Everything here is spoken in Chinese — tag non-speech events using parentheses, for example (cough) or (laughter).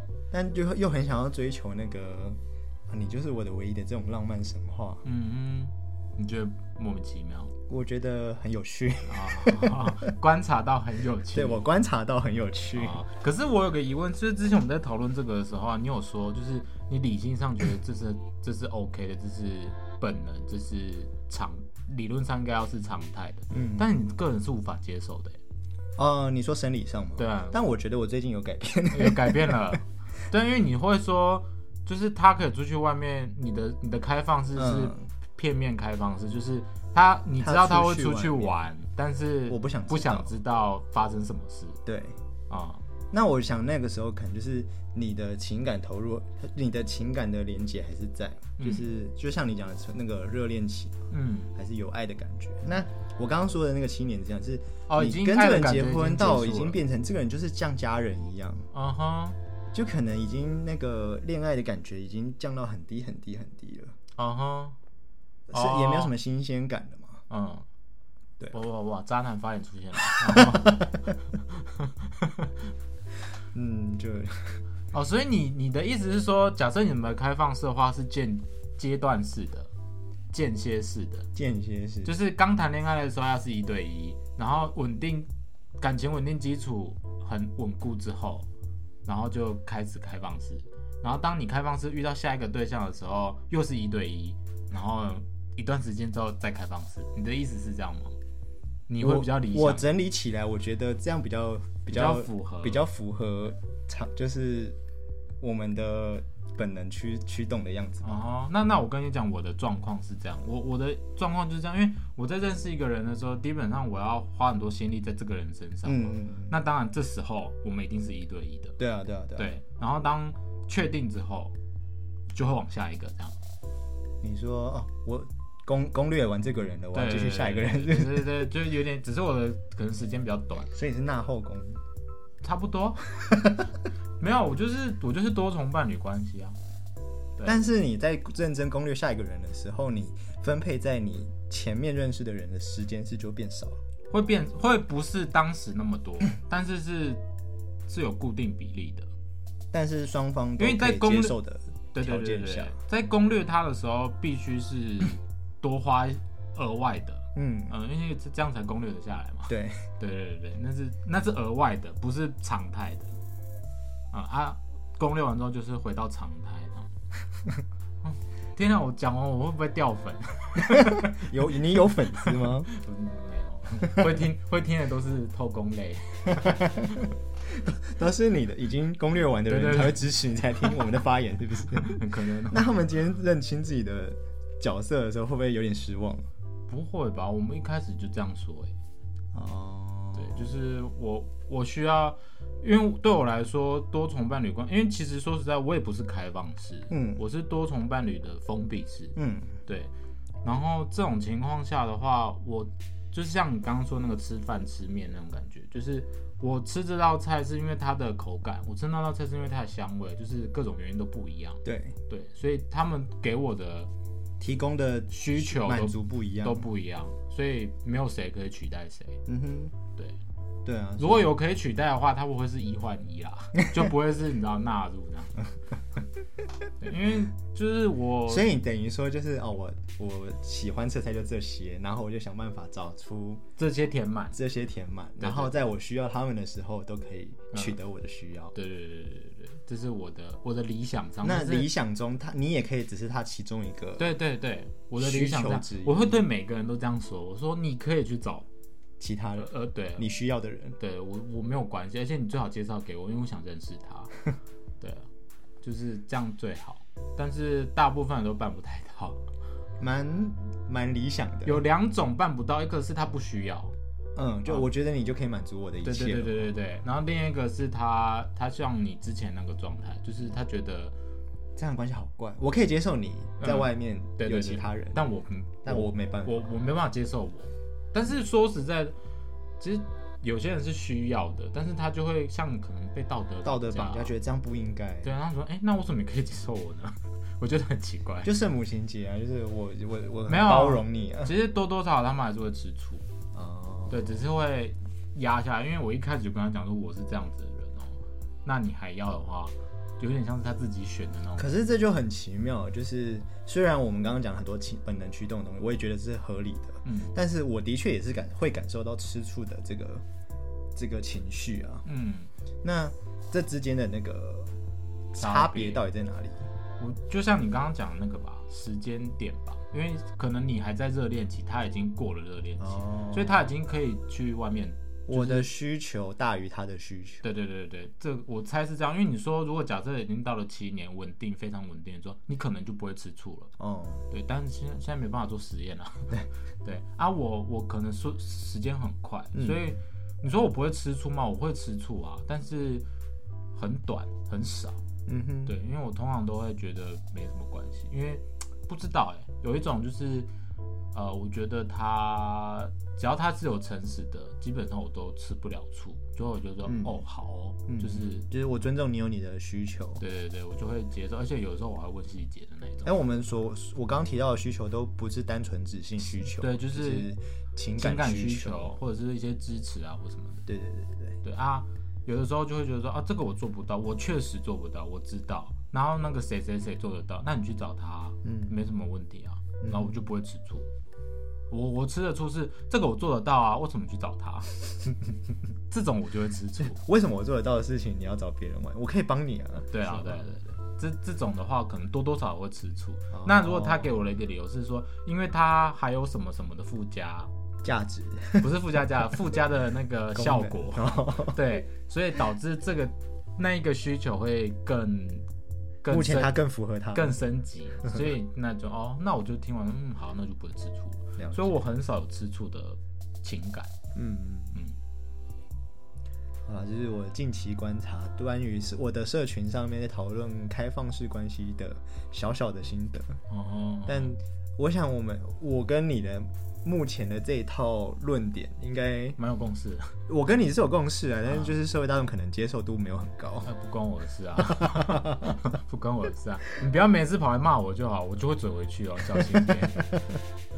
但就又很想要追求那个、啊你就是我的唯一的这种浪漫神话，嗯哼，你觉得莫名其妙我觉得很有 (laughs) 趣。啊？观察到很有趣，对我观察到很有趣，啊。可是我有个疑问，就是之前我们在讨论这个的时候啊，你有说就是你理性上觉得这是这是 OK 的，这是本能，这是常理论上应该要是常态的，嗯，但但你个人是无法接受的耶，呃，你说生理上吗？对啊但我觉得我最近有改变，有欸改变 (laughs) 了，对，因为你会说。就是他可以出去外面，你的你的开放式是嗯片面开放式，就是他你知道他会出去他出去玩，但是我不想知道不想知道发生什么事对。啊、那我想那个时候可能就是你的情感投入，你的情感的连接还是在，就是、就像你讲的那个热恋期，嗯，还是有爱的感觉。那我刚刚说的那个七年之痒是，哦，已你经跟爱这的个人感觉结婚到已结束经了，变成这个人就是像家人一样，嗯哼，就可能已经那个恋爱的感觉已经降到很低很低很低了，嗯哼，哦是也没有什么新鲜感了嘛。嗯，对哇哇哇，渣男发言出现了。 (laughs) 嗯，就哦，所以你你的意思是说，假设你们的开放式的话是间阶段式的、间歇式的，间歇是，就是刚谈恋爱的时候要是一对一，然后稳定感情稳定基础很稳固之后，然后就开始开放式，然后当你开放式遇到下一个对象的时候，又是一对一，然后一段时间之后再开放式。你的意思是这样吗？你会比较理想，我我整理起来，我觉得这样比较比比较较符合，比较符合常就是我们的本能驱驱动的样子。哦，那那我跟你讲，我的状况是这样，我我的状况就是这样，因为我在认识一个人的时候，基本上我要花很多心力在这个人身上。嗯，嗯嗯那当然，这时候我们一定是一对一的，对啊，对啊，对啊。对。然后当确定之后，就会往下一个这样。你说哦，我攻攻略完这个人了，我要对继续下一个对人，对对对，就有点，只是我的可能时间比较短， (laughs) 所以是纳后宫。差 (laughs) 不多。没有，我就是我就是多重伴侣关系啊。对但是你在认真攻略下一个人的时候，你分配在你前面认识的人的时间是就变少了。会变会不是当时那么 (laughs) 多，但是是是有固定比例的。但是双方都因为在可以攻略接受的，对对条对件对下对，在攻略它的时候必须是多花额外的，嗯，嗯，因为这这样才攻略得下来嘛。对，对对对对，那是那是额外的，不是常态的。啊、啊，攻略完之后就是回到常态这样。 (laughs) 嗯天啊，我讲完我会不会掉 (laughs) 粉？有你有粉丝吗？ (laughs) 没有，会听会听的都是偷工类。 (laughs) 都是你的已经攻略完的对人对对才会支持你，才听我们的发言，是不是？很可能哦 (laughs) 那他们今天认清自己的角色的时候，会不会有点失望？不会吧？我们一开始就这样说哎、哦，对，就是我我需要，因为对我来说多重伴侣关，因为其实说实在，我也不是开放式，嗯我是多重伴侣的封闭式，嗯，对。然后这种情况下的话，我就是像你刚刚说那个吃饭吃面那种感觉，就是我吃这道菜是因为它的口感，我吃那道菜是因为它的香味，就是各种原因都不一样，对，对，所以他们给我的提供的需求满都足不一样都。不一样，所以没有谁可以取代谁，嗯哼，对。对啊，如果有可以取代的话，它不会是一换一啦， (laughs) 就不会是你知道纳入这样。对因为就是我，所以你等于说就是哦，我我喜欢色彩就这些，然后我就想办法找出这些填满。这些填满，对嗯然后在我需要他们的时候都可以取得我的需要。对对对对对对，这是我的我的理想上。那但是理想中他你也可以只是他其中一个对对对，我的理想需求上之一，我会对每个人都这样说。我说你可以去找，其他呃人呃，对，你需要的人。对我我没有关系，而且你最好介绍给我，因为我想认识他。 (laughs) 对，啊就是这样最好。但是大部分人都办不太到，蛮蛮理想的。有两种办不到，一个是他不需要，嗯，就我觉得你就可以满足我的一啊对切。对对对对对，然后另一个是他他像你之前那个状态，就是他觉得，这样的关系好怪。我可以接受你在外面嗯对对有对其他人，但我嗯但我没办法。我我没办法接受我。但是说实在，其实有些人是需要的，但是他就会像可能被道德道德绑架，觉对得这样不应该。对，他说，哎、那为什么你可以接受我呢？ (laughs) 我觉得很奇怪。就圣母情节啊，就是我我我很没有啊包容你啊。其实多多少少他们还是会吃醋，哦，对，只是会压下来。因为我一开始就跟他讲说我是这样子的人哦、那你还要的话，有点像是他自己选的那种。可是这就很奇妙，就是虽然我们刚刚讲了很多情本能驱动的东西，我也觉得是合理的，嗯但是我的确也是感会感受到吃醋的这个这个情绪啊。嗯，那这之间的那个差差别别到底在哪里？我就像你刚刚讲的那个吧，时间点吧，因为可能你还在热恋期，他已经过了热恋期，哦所以他已经可以去外面。我的需求大于他的需求。对对对对，这我猜是这样，因为你说如果假设已经到了七年稳定非常稳定的时候，你可能就不会吃醋了。哦、对，但是现在现在没办法做实验了。对 (laughs) 对啊，我我可能说时间很快，嗯所以你说我不会吃醋吗？我会吃醋啊，但是很短很少。嗯哼，对，因为我通常都会觉得没什么关系，因为不知道哎、有一种就是呃，我觉得他只要他是有诚实的，基本上我都吃不了醋，最后我就说、嗯哦好哦，嗯就是就是我尊重你有你的需求。对对对，我就会接受，而且有时候我还问细节的那种。但我们所我刚提到的需求都不是单纯指性需求，对就是是情情感需需求或者是一些支持啊或什么的，对对对对对，对啊，有的时候就会觉得说啊，这个我做不到，我确实做不到，我知道。然后那个谁谁谁做得到，那你去找他啊，嗯没什么问题啊。然后我就不会吃醋。我我吃的醋是这个我做得到啊，为什么去找 (laughs) 他？这种我就会吃醋。为什么我做得到的事情你要找别人玩？我可以帮你啊。对啊，对啊对啊对啊，这这种的话可能多多少少会吃醋。哦那如果他给我了一个理由是说，因为他还有什么什么的附 (laughs) 加，价值不是附加价，附加的那个呃效 (laughs) 果。果。对，所以导致这个那一个需求会更 (laughs) 目更前它升更符合它。更 (laughs) 升级，所以那就哦，那我就听完，嗯，好，那就不会吃醋。了解所以我很少有吃醋的情感，嗯嗯嗯，啊，就是我近期观察关于是我的社群上面在讨论开放式关系的小小的心得。哦，但我想我们我跟你的目前的这一套论点，应该蛮有共识 (laughs) 的，我跟你是有共识啊，但是就是社会大众可能接受度没有很高。那不关我的事 (laughs) 啊，不关我的事啊，你不要每次跑来骂我就好，我就会嘴回去哦，小心 (laughs) 一点。